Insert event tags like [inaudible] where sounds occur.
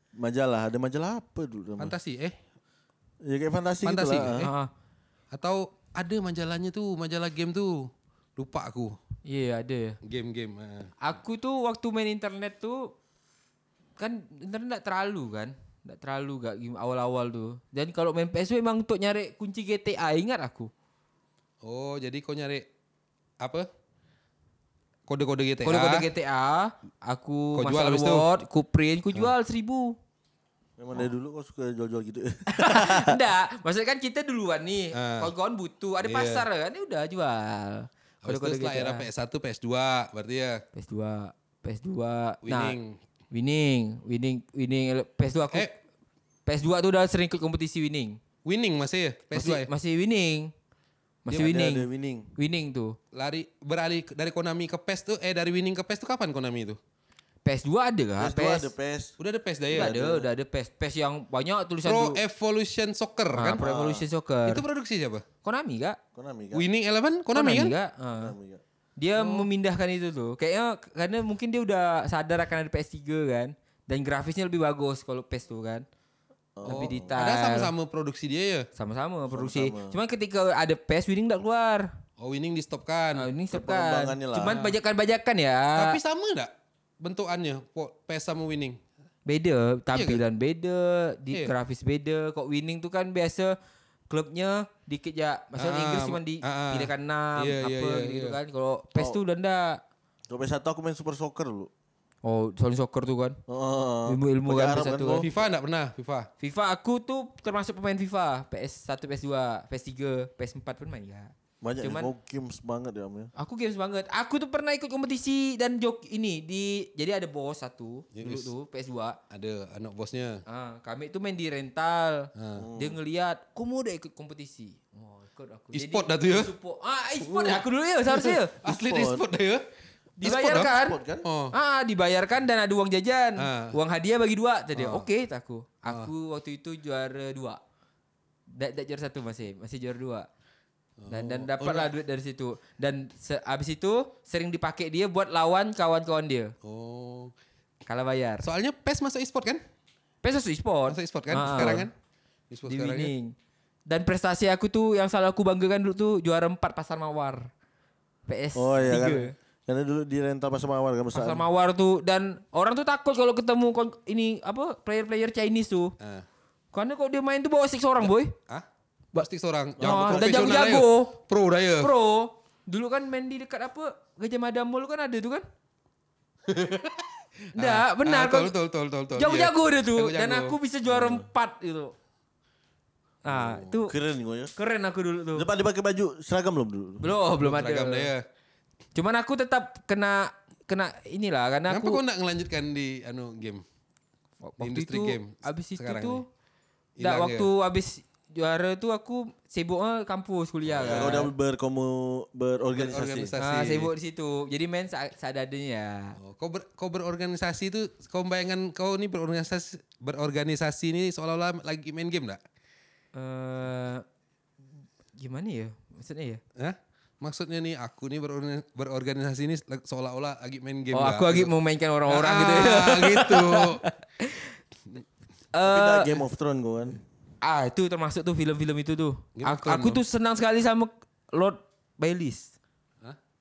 majalah, ada majalah apa dulu namanya? fantasi eh Ya kayak fantasi, fantasi gitu lah. eh? Ah, atau ada majalahnya tuh, majalah game tuh. Lupa aku. Iya, ada ya. Game-game. ah. Aku tuh waktu main internet tuh kan internet gak terlalu kan. Gak terlalu gak gim- awal-awal tuh. Dan kalau main PS tuh emang untuk nyari kunci GTA ingat aku. Oh, jadi kau nyari apa? Kode-kode GTA. Kode-kode GTA, aku Kau masak jual habis tu? Ah. Word, ku print, ku jual [laughs] seribu. Memang dari dulu kok suka jual-jual gitu. Iya, Enggak, maksudnya kan kita duluan nih. Ah. Kawan-kawan butuh, ada pasar kan, ya udah jual. Habis itu Kode-kode setelah era GTA. PS1, PS2 berarti ya PS2, PS2. winning. Nah, winning, winning, winning. PS2 aku Eh. PS2 tuh udah sering ikut kompetisi winning. winning masih ya PS2 Masih, ya? masih winning. Masih Ada- winning. Ada winning. Winning tuh. Lari beralih ke- dari Konami ke PES tuh eh dari winning ke PES tuh kapan Konami itu? PS2 ada kan? PS2 PS. ada PS. Udah ada PES dah ya? Udah ada, udah ada PS. PS yang banyak tulisan Pro dulu. Evolution Soccer Ah, kan? Pro Evolution Soccer. Itu produksi siapa? Konami gak? Konami kan. Winning Eleven Konami, kan? Oh. gak? Ah. Konami kan. Dia memindahkan itu tuh. Kayaknya karena mungkin dia udah sadar akan ada PS3 kan. Dan grafisnya lebih bagus kalau PS tuh kan. Lebih detail. Oh. Ada sama-sama produksi dia ya. Sama-sama produksi. Cuman ketika ada PS Winning nggak keluar. Oh, winning di stop kan. Nah, ini stop kan. pengembangannya lah. Cuman bajakan-bajakan ya. Tapi sama enggak bentukannya po- PES sama winning? beda tampilan beda Iya. di grafis beda kok winning tuh kan biasa klubnya dikit ya maksudnya Ah, Inggris cuma di ah, ah. pilihan enam Iya, apa iya, iya, gitu iya. kan kalau PES tuh udah enggak Kalau PS1 aku main Super Soccer dulu. oh soal soccer tuh kan Oh, Ilmu-ilmu pakai kan Arab PS1 kan. kan. Oh, FIFA enggak pernah, FIFA. FIFA aku tuh termasuk pemain FIFA PS1 PS2 PS3 PS4 pun main ya Banyak Cuman- nih, oh, games banget ya Om ya. aku games banget aku tuh pernah ikut kompetisi dan jok ini di jadi ada bos satu dulu tuh PS2 Ada anak bosnya. Ah. Ah, kami itu main di rental. Dia ngelihat, kamu udah ikut kompetisi. Oh, takut aku. E-sport dah tu [laughs] ya? support. Ah, e-sport aku dulu ya seharusnya. Atlet e-sport dah ya. E-sport dah? dibayarkan. E-sport kan? [laughs] Oh. Ah, dibayarkan dan ada uang jajan. Ah. Uang hadiah bagi dua tadi. Oke, tak aku. Aku waktu itu juara dua. Tidak juara satu masih, masih juara dua. Oh. Dan dan ya. dapatlah duit dari situ. Dan se- habis itu sering dipakai dia buat lawan kawan-kawan dia. Oh. Kalah bayar. Soalnya PES masuk e-sport kan? Pesos e-sport. Masuk e-sport kan Ah. sekarang kan? E-sport di sekarang kan? winning. Dan prestasi aku tuh yang selalu aku banggakan dulu tuh juara 4 Pasar Mawar. PS Oh iya kan. 3. Karena dulu di rental Pasar Mawar kan besar. Pasar Mawar tuh dan orang tuh takut kalau ketemu kon- ini apa player-player Chinese tuh. Ah. Karena kalau dia main tuh bawa six orang, boy. Hah? Pasti seorang. Ah, dan profesional dah ya. jago-jago. Pro dah ya. Pro. Dulu kan main di dekat apa? Gajah Mada Mall kan ada tuh [laughs] kan? Enggak, Ah, ah, benar kok. betul, betul, betul, betul, betul. Jago-jago Iya. dia tuh Jago-jago. Hmm. dan aku bisa juara 4 gitu. Oh, Ah, itu Keren gue ya. keren aku dulu tuh. Depan dia pakai baju seragam belum dulu? Belum, oh, belum ada. Seragam dah ya. Cuman aku tetap kena kena inilah karena Kenapa aku kau nak ngelanjutkan di anu game? waktu industri itu game abis itu sekarang tuh ni? tak Hilang waktu abis juara tuh aku sibuknya kampus Ya, kuliah kan. Kalau udah berkomu berorganisasi. Berorganisasi. Ah, sibuk di situ. Jadi main sa- seadanya. Oh, kau ber- kau berorganisasi itu kau bayangkan kau ini berorganisasi berorganisasi ini seolah-olah lagi main game enggak? Eh gimana ya? Maksudnya ya? Hah? Maksudnya nih aku nih berorgan- berorganisasi ini seolah-olah lagi main game. oh, lah, aku gitu. lagi mau mainkan orang-orang gitu. ya. [laughs] Ah, gitu. Tapi tak Eh. Game of Thrones gue kan. Ah, itu termasuk tuh film-film itu tuh. Game of Aku, aku tuh senang sekali sama Lord Baileys. Hah?